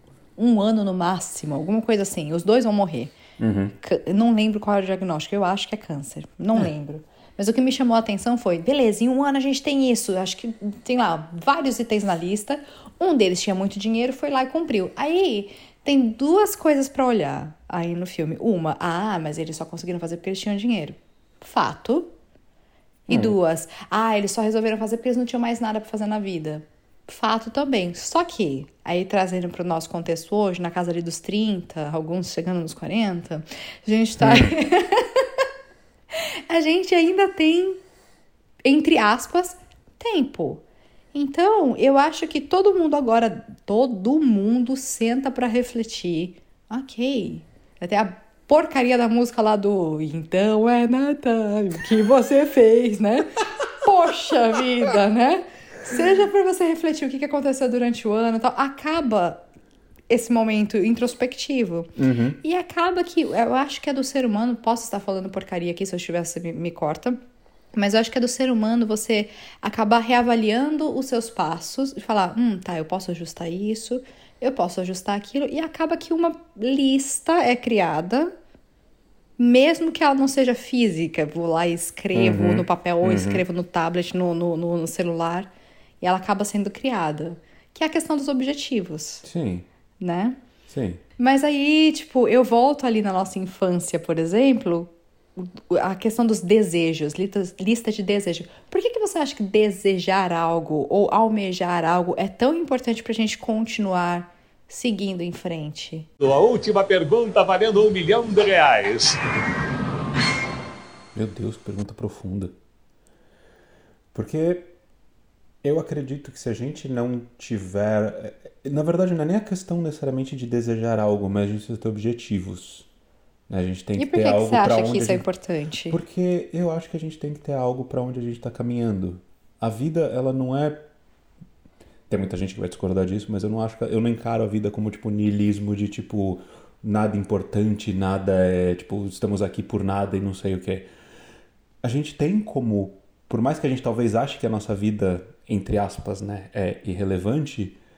um ano no máximo, alguma coisa assim. Os dois vão morrer. Eu Não lembro qual era o diagnóstico, eu acho que é câncer. Não lembro. Mas o que me chamou a atenção foi: beleza, em um ano a gente tem isso. Acho que tem lá vários itens na lista. Um deles tinha muito dinheiro, foi lá e cumpriu. Aí tem duas coisas pra olhar aí no filme. Uma, ah, mas eles só conseguiram fazer porque eles tinham dinheiro. Fato. E duas, ah, eles só resolveram fazer porque eles não tinham mais nada pra fazer na vida. Fato também. Só que, aí trazendo pro nosso contexto hoje, na casa ali dos 30, alguns chegando nos 40, a gente tá. a gente ainda tem, entre aspas, tempo. Então, eu acho que todo mundo agora, todo mundo senta pra refletir. Ok. Até a porcaria da música lá do Então é Natal, o que você fez, né? Poxa vida, né? Seja pra você refletir o que aconteceu durante o ano e tal. Acaba esse momento introspectivo. E acaba que, eu acho que é do ser humano, posso estar falando porcaria aqui, se eu estivesse, me, me corta. Mas eu acho que é do ser humano você acabar reavaliando os seus passos e falar: hum, tá, eu posso ajustar isso, eu posso ajustar aquilo. E acaba que uma lista é criada mesmo que ela não seja física, vou lá e escrevo Uhum, no papel ou escrevo no tablet, no, no, no- celular, e ela acaba sendo criada. Que é a questão dos objetivos, Sim, né? sim. Mas aí, tipo, eu volto ali na nossa infância, por exemplo, a questão dos desejos, listas- lista de desejos. Por que, que você acha que desejar algo ou almejar algo é tão importante pra gente continuar seguindo em frente? A última pergunta valendo um milhão de reais. Meu Deus, que pergunta profunda. Porque eu acredito que se a gente não tiver. eh, Na verdade, não é nem a questão necessariamente de desejar algo, mas a gente precisa ter objetivos. A gente tem E que por ter que, que algo você pra acha onde que a isso é gente- importante? Porque eu acho que a gente tem que ter algo para onde a gente está caminhando. A vida, ela não é. Tem muita gente que vai discordar disso, mas eu não acho que eu não encaro a vida como tipo niilismo de tipo nada importante, nada é tipo estamos aqui por nada e não sei o que. A gente tem como, por mais que a gente talvez ache que a nossa vida entre aspas, né, é irrelevante,